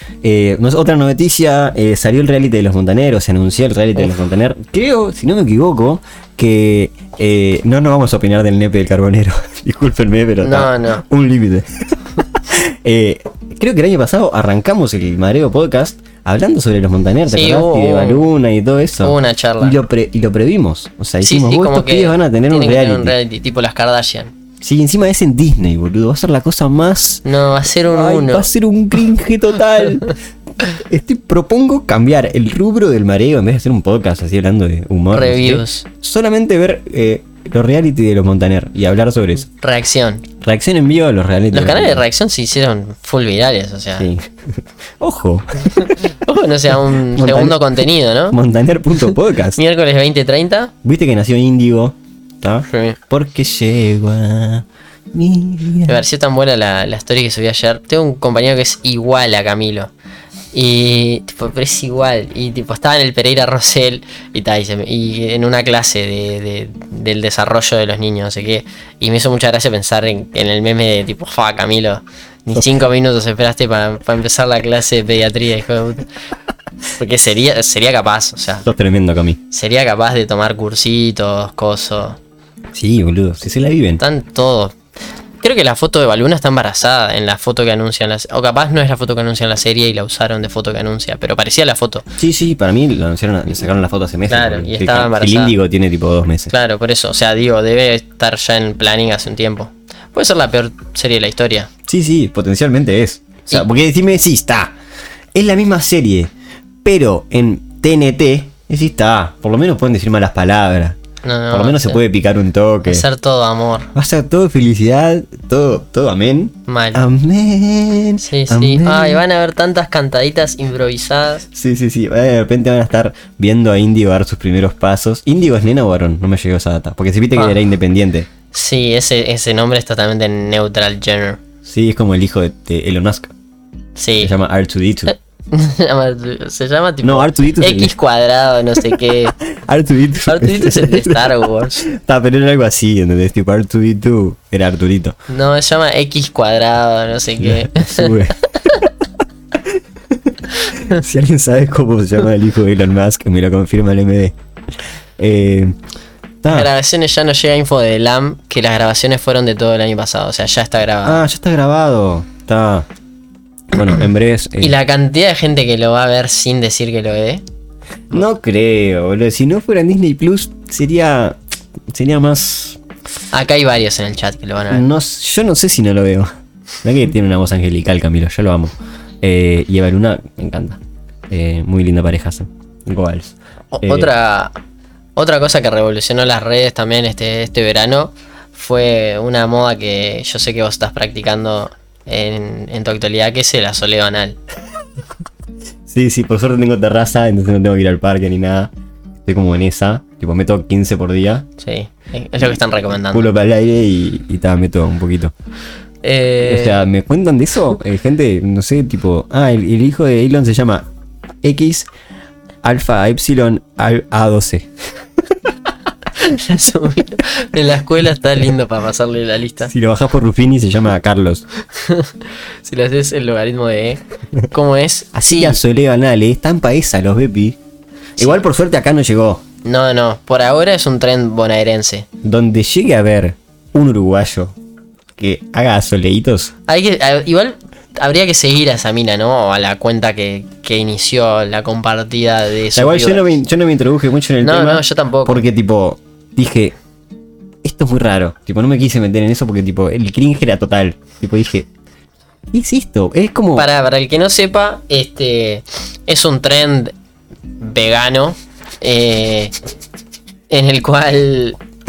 Eh, nos- otra noticia, eh, salió el reality de los montaneros, se anunció el reality de los montaneros. Creo, si no me equivoco, que eh, no nos vamos a opinar del nepe del carbonero. Discúlpenme, pero... No, ta, no. Un límite. Eh, creo que el año pasado arrancamos el Mareo Podcast hablando sobre los montaneros, ¿te Sí, acordás? hubo- y de hubo- Baluna y todo eso. hubo una charla. Y lo, pre- y lo previmos. O sea, sí, dijimos, sí, vos estos pibes van a tener un tienen que reality. tipo las Kardashian. Sí, encima es en Disney, boludo. Va a ser la cosa más... No, va a ser un Ay, uno. Va a ser un cringe total. Estoy, Este, propongo cambiar el rubro del mareo en vez de hacer un podcast así hablando de humor. no sé qué, Reviews. solamente ver eh, los reality de los Montaner y hablar sobre eso. Reacción. Reacción en vivo a los reality. Los de canales de Montaner. reacción se hicieron full virales, o sea. Sí. Ojo, Ojo, no sea un Montaner. segundo contenido, ¿no? montaner.podcast. Miércoles 20.30. Viste que nació Índigo. ¿tá? Sí. Porque llegó a mi vida. Me pareció tan buena la, la story que subí ayer. Tengo un compañero que es igual a Camilo. Y tipo, pero es igual. Y tipo, estaba en el Pereira Rosell y tal. Y, se me- y en una clase de, de- del desarrollo de los niños, no sé qué. Y me hizo mucha gracia pensar en, en el meme de tipo, fa, Camilo. Ni cinco minutos esperaste para, para empezar la clase de pediatría, hijo de puta. Porque sería, sería capaz, o sea. Sos tremendo, Cami. Sería capaz de tomar cursitos, cosas. Sí, boludo. Si se la viven. Están todos. Creo que la foto de Baluna está embarazada en la foto que anuncian la se- O capaz no es la foto que anuncian la serie y la usaron de foto que anuncia, pero parecía la foto. Sí, sí, para mí lo anunciaron, le sacaron la foto hace meses. Claro, boludo. y Sí, estaba el embarazada. Índigo tiene tipo dos meses. Claro, por eso. O sea, digo, debe estar ya en planning hace un tiempo. Puede ser la peor serie de la historia. Sí, sí, potencialmente es. O sea, Y- porque decime si está. Es la misma serie, pero en TNT, decís está. Por lo menos pueden decir malas palabras. No, no, Por lo menos Ah, sí. se puede picar un toque. Hacer todo amor. Va a ser todo felicidad, todo, todo amén. Mal. Amén. Sí, sí. amén. Ay, van a haber tantas cantaditas improvisadas. Sí, sí, sí. Eh, De repente van a estar viendo a Indigo dar sus primeros pasos. ¿Indigo es nena o varón? No me llegó esa data. Porque se viste Ah. que era independiente. Sí, ese, ese nombre es totalmente neutral gender. Sí, es como el hijo de, de Elon Musk. Sí. Se llama R2D2. Se llama, se llama tipo No, R2D2 es el- X cuadrado, no sé qué. R2D2. Arturito es el de Star Wars. Está, pero era algo así, ¿entendés? Tipo R2D2 era Arturito. No, se llama X cuadrado, no sé qué. Sube. si alguien sabe cómo se llama el hijo de Elon Musk, me lo confirma el MD. Eh, Las ta. grabaciones ya no llega info de LAM, que las grabaciones fueron de todo el año pasado, o sea, ya está grabado. Ah, ya está grabado. Está. Bueno, en breves. eh, Y la cantidad de gente que lo va a ver sin decir que lo ve. No creo, boludo. Si no fuera en Disney Plus, sería. Sería más. Acá hay varios en el chat que lo van a ver. No, s- yo no sé si no lo veo. Mirá que tiene una voz angelical, Camilo, yo lo amo. Eh, y Eva Luna, me encanta. Eh, muy linda pareja, son. Goals. O- Eh, otra, otra cosa que revolucionó las redes también este, este verano fue una moda que yo sé que vos estás practicando en, en tu actualidad, que es el asoleo anal. Sí, sí, por suerte tengo terraza, entonces no tengo que ir al parque ni nada. Estoy como en esa, tipo meto 15 por día, Sí, es lo que están recomendando. culo para el aire y, y ta, meto un poquito. Eh, O sea, ¿me cuentan de eso? Eh, gente, no sé, tipo, ah, el, el hijo de Elon se llama X Alfa Epsilon al- A12. ya subí. en la escuela está lindo para pasarle la lista. Si lo bajas por Rufini se llama Carlos. Si le haces el logaritmo de E, ¿cómo es? Así que a Sole Banale, estampa esa, ¿eh? los Bepi. Igual por suerte acá no llegó. No, no, por ahora es un tren bonaerense. Donde llegue a ver un uruguayo que haga soleitos, Hay que, a- igual habría que seguir a esa mina, ¿no? O a la cuenta que, que inició la compartida de O sea, igual yo no, me, yo no me introduje mucho en el No, tema. no, yo tampoco. Porque, tipo, dije, esto es muy raro. Tipo, no me quise meter en eso porque, tipo, el cringe era total. Tipo, dije, ¿qué es esto? Es como. Para, para el que no sepa, este es un trend vegano eh, en el cual